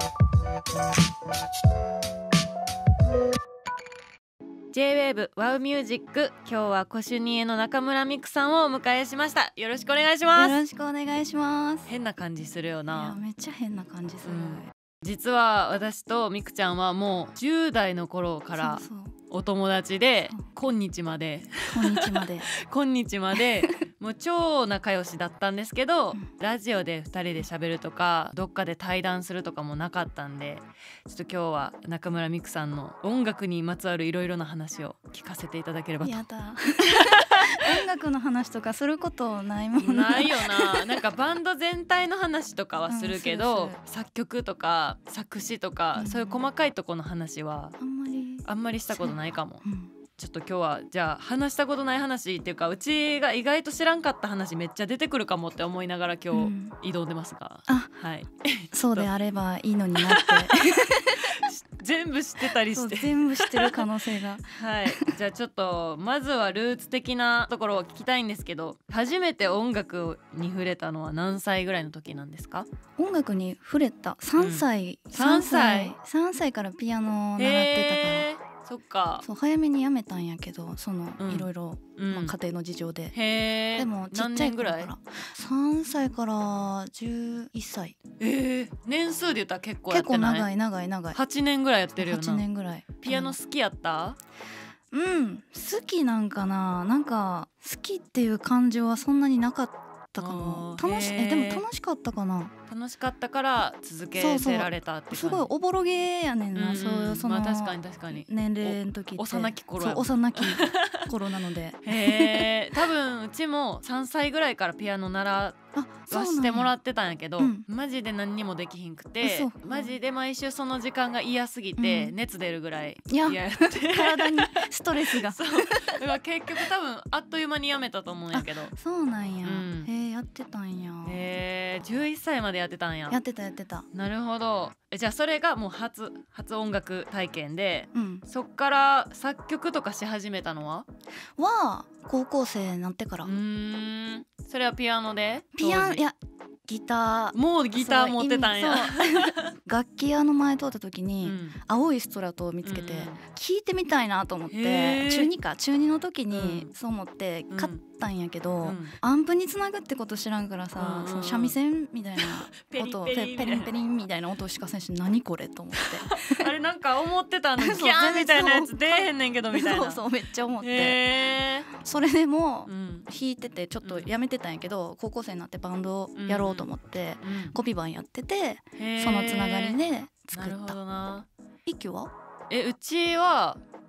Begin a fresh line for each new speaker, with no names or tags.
J-WAVE ワウミュージック今日はコシュニエの中村美久さんをお迎えしました。よろしくお願いします。
よろしくお願いします。
変な感じするよな。
めっちゃ変な感じする、
うん。実は私とみくちゃんはもう10代の頃から
そう
お友達で。今日まで。
今日まで。
今日までもう超仲良しだったんですけど、
うん。
ラジオで2人で喋るとかどっかで対談するとかもなかったんでちょっと今日は中村美久さんの音楽にまつわるいろいろな話を聞かせていただければと。
やだ。音楽の話とかすることないもん
な。いよな。なんかバンド全体の話とかはするけど、
うん
作曲とか作詞とか、
うん。
そういう細かいとこの話は
あんまり。
あんまりしたことないかも。
うん
ちょっと今日はじゃあ話したことない話っていうかうちが意外と知らんかった話めっちゃ出てくるかもって思いながら今
うん。
日挑んでますが、
あ
はい。
そうであればいいのになって。
全部知ってたりして。
全部知ってる可能性が。
はい。じゃあちょっとまずはルーツ的なところを聞きたいんですけど初めて音楽に触れたのは何歳ぐらいの時なんですか？
音楽に触れた。3歳、
うん。
三
3歳。
3歳からピアノを習ってたから、
そっか。
そう早めにやめたんやけどその、
うん。
いろいろ、
うん。
まあ、家庭の事情で、
へえ。
でもちっ
何
ちゃい
年ぐら。い
頃から3歳から11歳。
えー、年数で言ったら結構やっ
結構長い長い長い。
8年ぐらいやってるよ
8
な。
年ぐらい。
ピアノ好きやった、
うん。好きなんかな。なんか好きっていう感情はそんなになかったかも
あー
楽しえでも楽しかったかな。
楽しかったから続けられたって
すごいおぼろげやねんな、
うん
そういうその、
まあ確かに確かに。
年齢の時って。
幼き頃
幼き頃なので。
へえ多分うちも3歳ぐらいからピアノ習わしてもらってたんやけど、
うん。
マジで何にもできひんくて
嘘
マジで毎週その時間が嫌すぎて、
うん。
熱出るぐらい
いや
嫌やって。
体に ストレスが。
そう。だから結局多分あっという間にやめたと思うんやけど。
そうなんや、
うん。
へえやってたんや。
へえ11歳までやってたんや。
やってたやってた。
なるほど。えじゃあそれがもう初初音楽体験で
うん。
そっから作曲とかし始めたのは？
は高校生になってから、
うーん。それはピアノで？
ピアノいやギター。
もうギター持ってたんや。
楽器屋の前通った時に、
うん。
青いストラトを見つけて、
うん。
聞いてみたいなと思って中2か中2の時に
うん。
そう思って
うん。
買ったんやけど、
うん。
アンプにつなぐってこと知らんからさ、
うん。
その三味線みたいな音
ペリ
ペペリンペリンみたいな音しかせんし何これと思って。
あれなんか思ってたのギャーンみたいなやつ出えへんねんけどみたいな。
そうそうめっちゃ思って、それでも弾いててちょっとやめてたんやけど、高校生になってバンドをやろうと思って、
うん。
コピー版やっててそのつながりで作
なるほ
った
どな。
一挙は？
えうちは